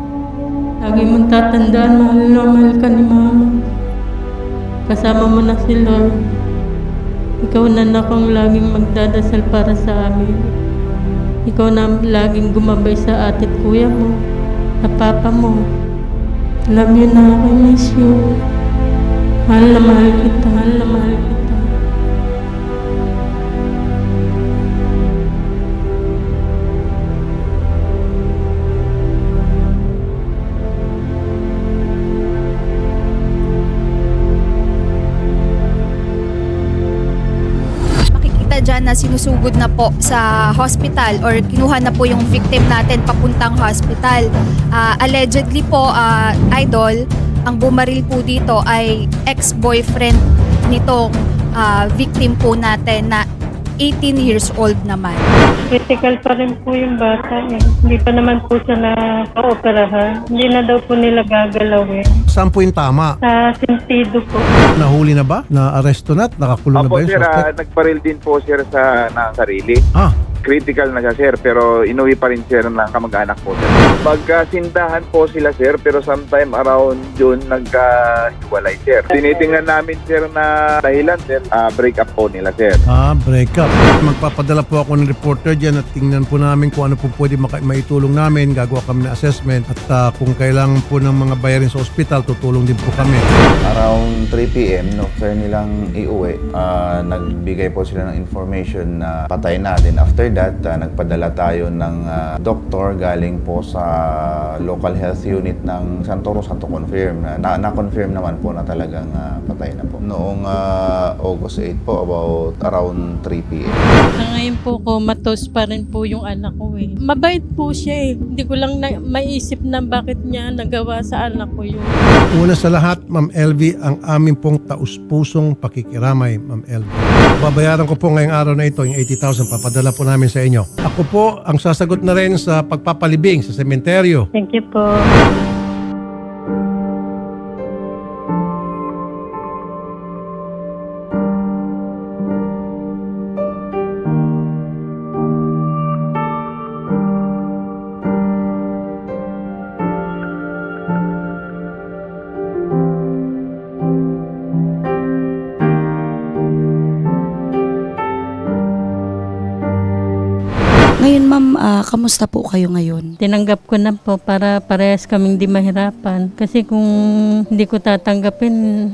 lagi mong tatandaan, mahal na mahal ka ni Mama. Kasama mo na si Lord. Ikaw na na kung laging magdadasal para sa amin. Ikaw na laging gumabay sa ate at kuya mo, sa papa mo. Love you na, I miss you. Mahal na mahal kita, mahal na mahal kita. Dyan na sinusugod na po sa hospital or kinuha na po yung victim natin papuntang hospital. Ah, allegedly po, ah, idol, ang bumaril po dito ay ex-boyfriend nitong ah, victim po natin na 18 years old naman. Critical pa rin po yung bata eh. Hindi pa naman po siya na-operahan. Hindi na daw po nila gagalawin. Saan po yung tama? Sa sentido po. Nahuli na ba? Na-aresto na? at Nakakulong na Opo ba yung sir, ah, suspect? nagbaril din po sir sa na sarili. Ah, Critical na siya sir, pero inuwi pa rin sir ng kamag-anak po sir. Magkasintahan po sila sir, pero sometime around June nagkahiwalay sir. Tinitingnan namin sir na dahilan sir, ah, break up po nila sir. ah, break up. Magpapadala po ako ng reporter dyan at tingnan po namin kung ano po pwede maka- maitulong namin. Gagawa kami ng assessment at ah, kung kailangan po ng mga bayarin sa ospital, tutulong din po kami. Around 3 p.m. no, after nilang iuwi, ah, nagbigay po sila ng information na patay na. Then after that, ah, nagpadala tayo ng ah, doktor galing po sa local health unit ng Santoro Santo Confirm. Na, na, na-confirm naman po na talagang ah, patay na po. Noong ah, August 8 po, about around 3 p.m. Ngayon po ko, matos pa rin po yung anak ko eh. Mabait po siya eh. Hindi ko lang na, maisip na bakit niya nagawa sa anak ko yun. Una sa lahat, Ma'am LV, ang aming pong taus-pusong pakikiramay, Ma'am LV. Babayaran ko po ngayong araw na ito, yung 80,000, papadala po namin sa inyo. Ako po ang sasagot na rin sa pagpapalibing sa sementeryo. Thank you po. Kamusta po kayo ngayon? Tinanggap ko na po para parehas kaming di mahirapan. Kasi kung hindi ko tatanggapin,